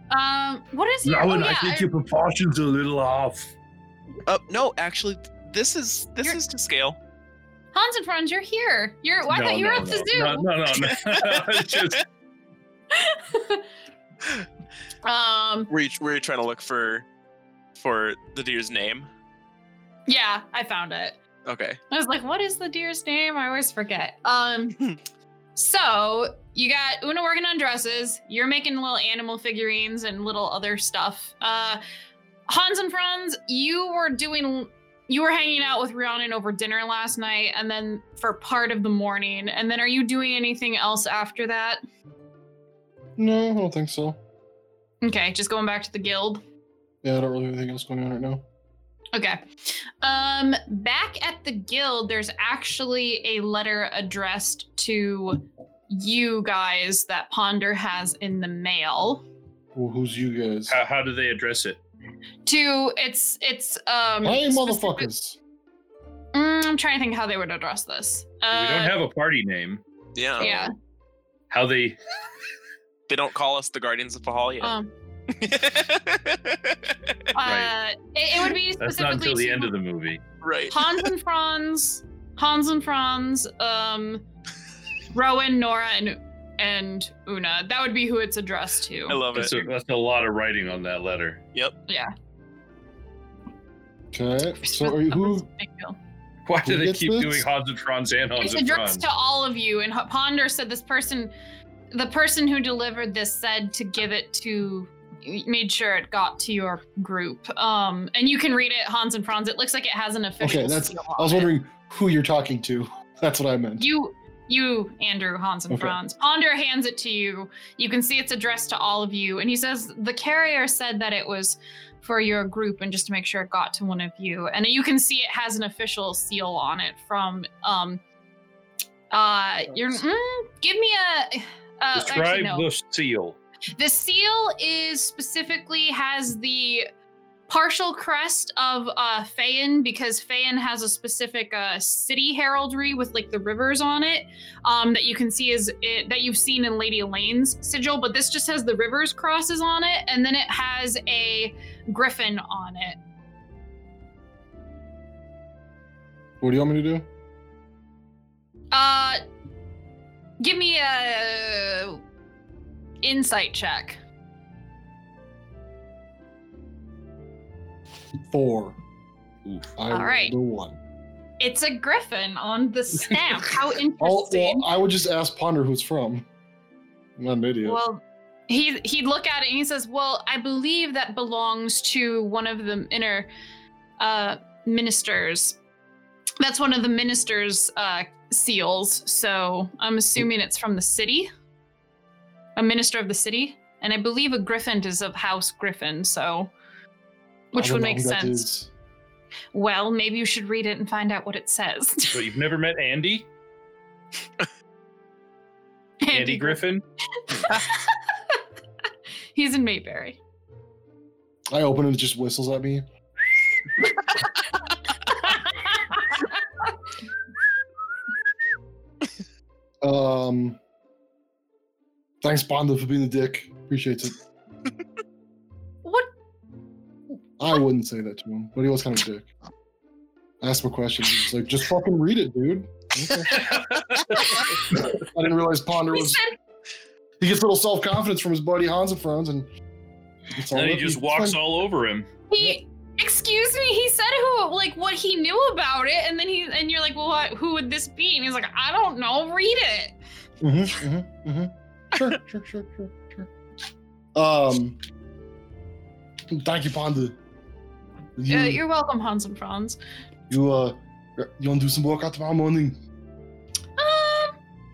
Um, what is your? Rowan, oh, yeah, I think your proportions are a little off. uh, no, actually, this is this You're- is to scale. Hans and Franz, you're here. You're. Well, I No, thought you were no, at the no. zoo. No, no, no, no. Just um. Were you were you trying to look for for the deer's name? Yeah, I found it. Okay. I was like, what is the deer's name? I always forget. Um. so you got Una working on dresses. You're making little animal figurines and little other stuff. Uh, Hans and Franz, you were doing. You were hanging out with Rhiannon over dinner last night, and then for part of the morning. And then, are you doing anything else after that? No, I don't think so. Okay, just going back to the guild. Yeah, I don't really have anything else going on right now. Okay. Um back at the guild there's actually a letter addressed to you guys that Ponder has in the mail. Well, who's you guys? how, how do they address it? To it's it's um Hey, specific- motherfuckers. Mm, I'm trying to think how they would address this. Uh, we don't have a party name. Yeah. yeah. How they They don't call us the Guardians of Fehal yet. Um uh it, it would be that's not specifically until the end of the movie. right. Hans and Franz, Hans and Franz, um Rowan, Nora, and and Una. That would be who it's addressed to. I love it. That's a, that's a lot of writing on that letter. Yep. Yeah. Okay, so are you, who? Why do Who they keep this? doing Hans and Franz and Hans and Franz? It's and addressed Franz? to all of you, and Ponder said this person, the person who delivered this said to give it to, made sure it got to your group. Um, and you can read it, Hans and Franz. It looks like it has an official. Okay, that's. seal I was on it. wondering who you're talking to. That's what I meant. You, you, Andrew, Hans, and Okay. Franz. Ponder hands it to you. You can see it's addressed to all of you, and he says the carrier said that it was for your group, and just to make sure it got to one of you. And you can see it has an official seal on it from um. Uh, you're mm, give me a. Uh, Describe actually, no. the seal. The seal is specifically has the partial crest of uh Faine because Faine has a specific uh city heraldry with like the rivers on it um that you can see is it that you've seen in Lady Elaine's sigil but this just has the rivers crosses on it and then it has a griffin on it. What do you want me to do? Uh give me a insight check. Four. Oof. I All rolled right. one. It's a griffin on the stamp. How Oh, interesting. well, I would just ask Ponder who it's from. I'm not an idiot. Well, he he'd look at it and he says, "Well, I believe that belongs to one of the inner uh, ministers. That's one of the ministers' uh, seals. So I'm assuming it's from the city, a minister of the city, and I believe a griffin is of House Griffin. So, which would make sense. is. Well, maybe you should read it and find out what it says. But you've never met Andy? Andy Griffin? He's in Mayberry. I open and it just whistles at me. Um, thanks, Ponder, for being a dick. Appreciate it. what? I wouldn't say that to him, but he was kind of a dick. I asked him a question. He was like, just fucking read it, dude. Okay. I didn't realize Ponder He was. said He gets a little self confidence from his buddy Hans and Franz, and it's all and he just it's walks fine. all over him. He, excuse me. He said who, like, what he knew about it, and then he, and you're like, well, what, who would this be? And he's like, I don't know. Read it. Mhm, mhm, mhm. Sure, sure, sure, sure, sure. Um, thank you, Panda. You, Uh, you're welcome, Hans and Franz. you, uh, you want to do some workout tomorrow morning? Um,